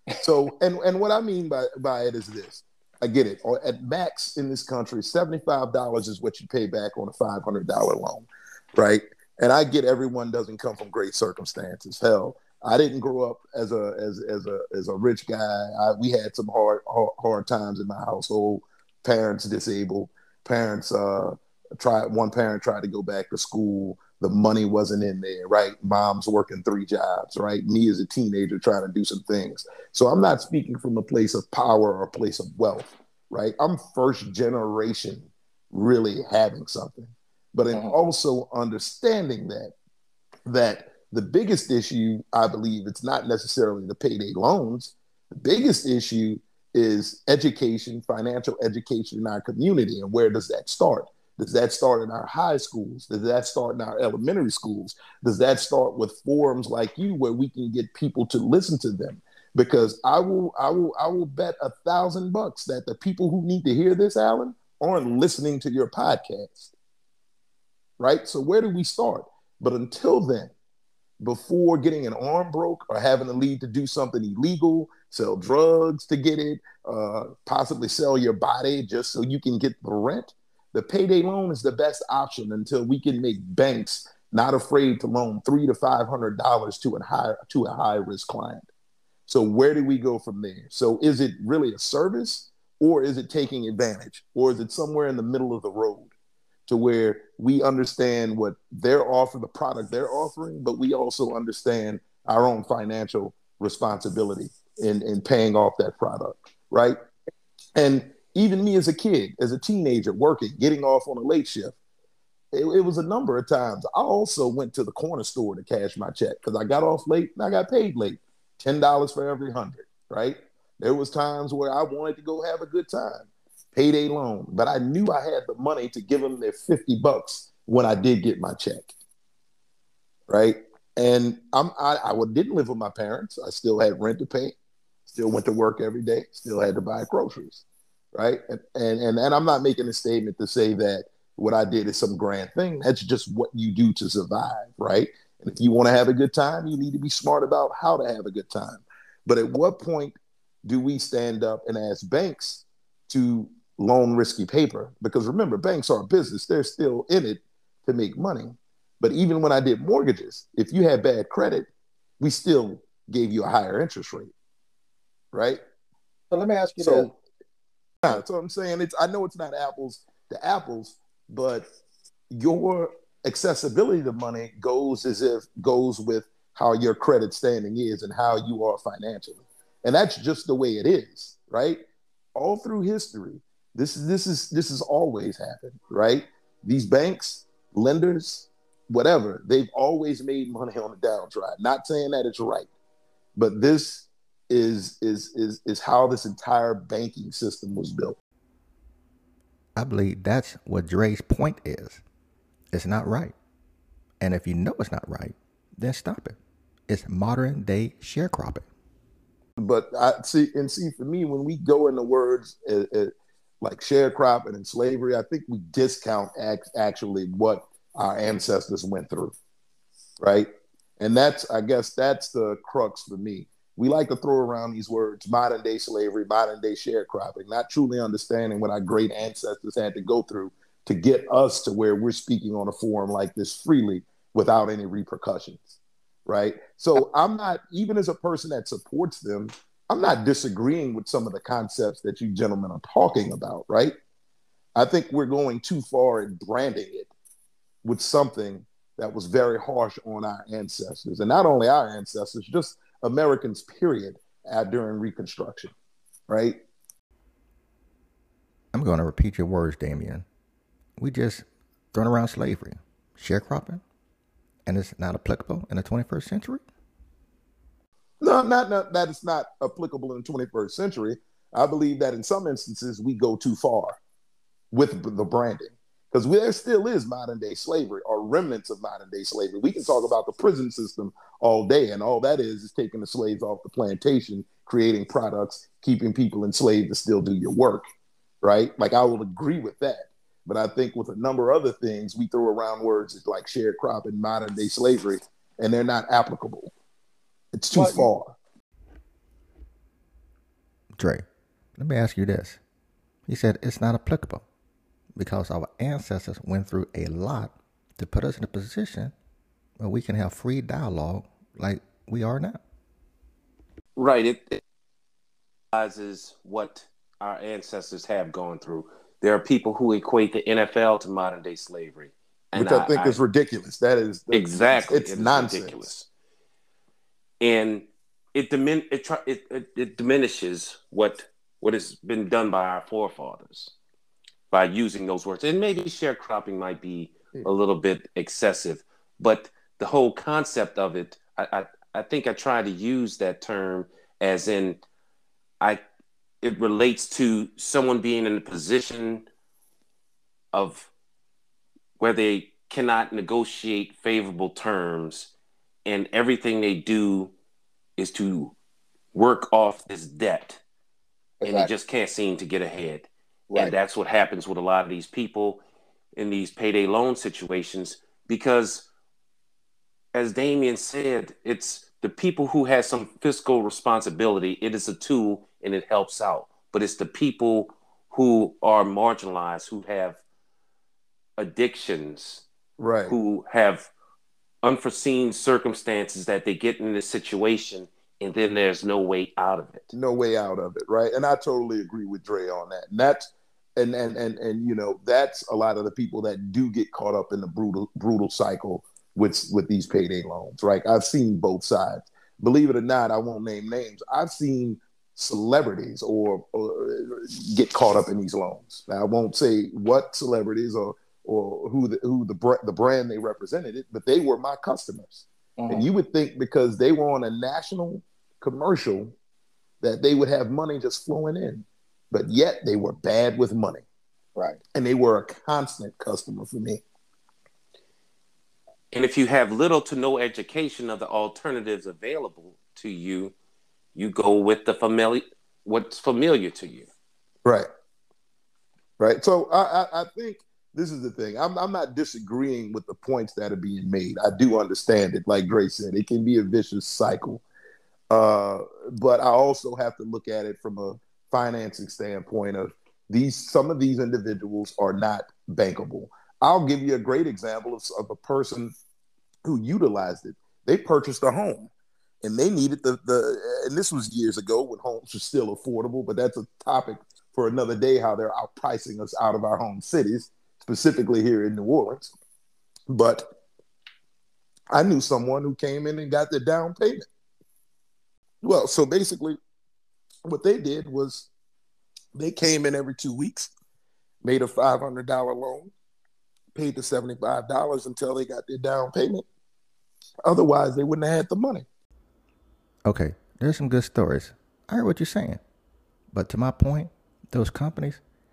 So, and and what I mean by by it is this: I get it. Or at max in this country, seventy five dollars is what you pay back on a five hundred dollar loan, right? And I get everyone doesn't come from great circumstances. Hell, I didn't grow up as a as as a as a rich guy. I, we had some hard, hard hard times in my household. Parents disabled. Parents uh, tried one parent tried to go back to school the money wasn't in there right mom's working three jobs right me as a teenager trying to do some things so i'm not speaking from a place of power or a place of wealth right i'm first generation really having something but in mm-hmm. also understanding that that the biggest issue i believe it's not necessarily the payday loans the biggest issue is education financial education in our community and where does that start does that start in our high schools? Does that start in our elementary schools? Does that start with forums like you where we can get people to listen to them? Because I will, I will, I will bet a thousand bucks that the people who need to hear this, Alan, aren't listening to your podcast. Right? So where do we start? But until then, before getting an arm broke or having to lead to do something illegal, sell drugs to get it, uh, possibly sell your body just so you can get the rent, the payday loan is the best option until we can make banks not afraid to loan three to five hundred dollars to a high to a high risk client. So where do we go from there? So is it really a service or is it taking advantage or is it somewhere in the middle of the road to where we understand what they're offering, the product they're offering, but we also understand our own financial responsibility in, in paying off that product, right? And even me as a kid, as a teenager, working, getting off on a late shift, it, it, was a number of times. I also went to the corner store to cash my check because I got off late and I got paid late. ten dollars for every hundred, right? There was times where I wanted to go have a good time, payday loan, but I knew I had the money to give them their fifty bucks when I did get my check, right? And I'm I, I didn't live with my parents. I still had rent to pay, still went to work every day, still had to buy groceries, right? And and and, and I'm not making a statement to say that what I did is some grand thing. That's just what you do to survive, right? And if you want to have a good time, you need to be smart about how to have a good time. But at what point do we stand up and ask banks to loan risky paper? Because remember, banks are a business, they're still in it to make money. But even when I did mortgages, if you had bad credit, we still gave you a higher interest rate. Right? So let me ask you so. Yeah, that's what I'm saying. It's I know it's not apples to apples, but your accessibility to money goes as if goes with how your credit standing is and how you are financially. And that's just the way it is, right? All through history, this is this is this has always happened, right? These banks, lenders, whatever, they've always made money on the downside. Not saying that it's right, but this is is is is how this entire banking system was built. I believe that's what Dre's point is. It's not right. And if you know it's not right, then stop it. It's modern day sharecropping. But I see, and see, for me, when we go into words uh, uh, like sharecropping and slavery, I think we discount act, actually what our ancestors went through, right? And that's, I guess, that's the crux for me we like to throw around these words modern day slavery, modern day sharecropping, not truly understanding what our great ancestors had to go through to get us to where we're speaking on a forum like this freely without any repercussions. Right. So I'm not, even as a person that supports them, I'm not disagreeing with some of the concepts that you gentlemen are talking about. Right. I think we're going too far in branding it with something that was very harsh on our ancestors. And not only our ancestors, just Americans, period, at, during Reconstruction, right? I'm going to repeat your words, Damien. We just thrown around slavery, sharecropping, and it's not applicable in the 21st century? No, not, not that it's not applicable in the 21st century. I believe that in some instances we go too far with the branding because there still is modern day slavery or remnants of modern day slavery. We can talk about the prison system all day, and all that is is taking the slaves off the plantation, creating products, keeping people enslaved to still do your work, right? Like I will agree with that. But I think with a number of other things, we throw around words like sharecropping, modern day slavery, and they're not applicable. It's too what? far. Dre, let me ask you this. He said it's not applicable because our ancestors went through a lot to put us in a position where we can have free dialogue like we are now. Right. It, it realizes what our ancestors have gone through. There are people who equate the NFL to modern day slavery. Which I, I think I, is ridiculous. That is exactly it's, it's it nonsense. Ridiculous. And it, dimin- it, it, it, it diminishes what what has been done by our forefathers by using those words. And maybe sharecropping might be a hmm. little bit excessive, but the whole concept of it, I, I, I think I try to use that term as in I it relates to someone being in a position of where they cannot negotiate favorable terms and everything they do is to work off this debt exactly. and they just can't seem to get ahead Right. And that's what happens with a lot of these people in these payday loan situations because as Damien said, it's the people who have some fiscal responsibility. It is a tool and it helps out. But it's the people who are marginalized, who have addictions, right? Who have unforeseen circumstances that they get in this situation and then there's no way out of it. No way out of it, right? And I totally agree with Dre on that. And that's and and and and you know that's a lot of the people that do get caught up in the brutal brutal cycle with with these payday loans right i've seen both sides believe it or not i won't name names i've seen celebrities or, or get caught up in these loans now i won't say what celebrities or or who the who the, the brand they represented it but they were my customers mm-hmm. and you would think because they were on a national commercial that they would have money just flowing in, but yet they were bad with money. Right. And they were a constant customer for me. And if you have little to no education of the alternatives available to you, you go with the familiar what's familiar to you. Right. Right. So I, I, I think this is the thing. I'm, I'm not disagreeing with the points that are being made. I do understand it. Like Grace said, it can be a vicious cycle. Uh, but I also have to look at it from a financing standpoint of these some of these individuals are not bankable. I'll give you a great example of, of a person who utilized it. They purchased a home and they needed the the and this was years ago when homes were still affordable, but that's a topic for another day how they're outpricing us out of our home cities, specifically here in New Orleans. But I knew someone who came in and got their down payment. Well, so basically what they did was they came in every two weeks, made a $500 loan, paid the $75 until they got their down payment. Otherwise, they wouldn't have had the money. Okay, there's some good stories. I hear what you're saying. But to my point, those companies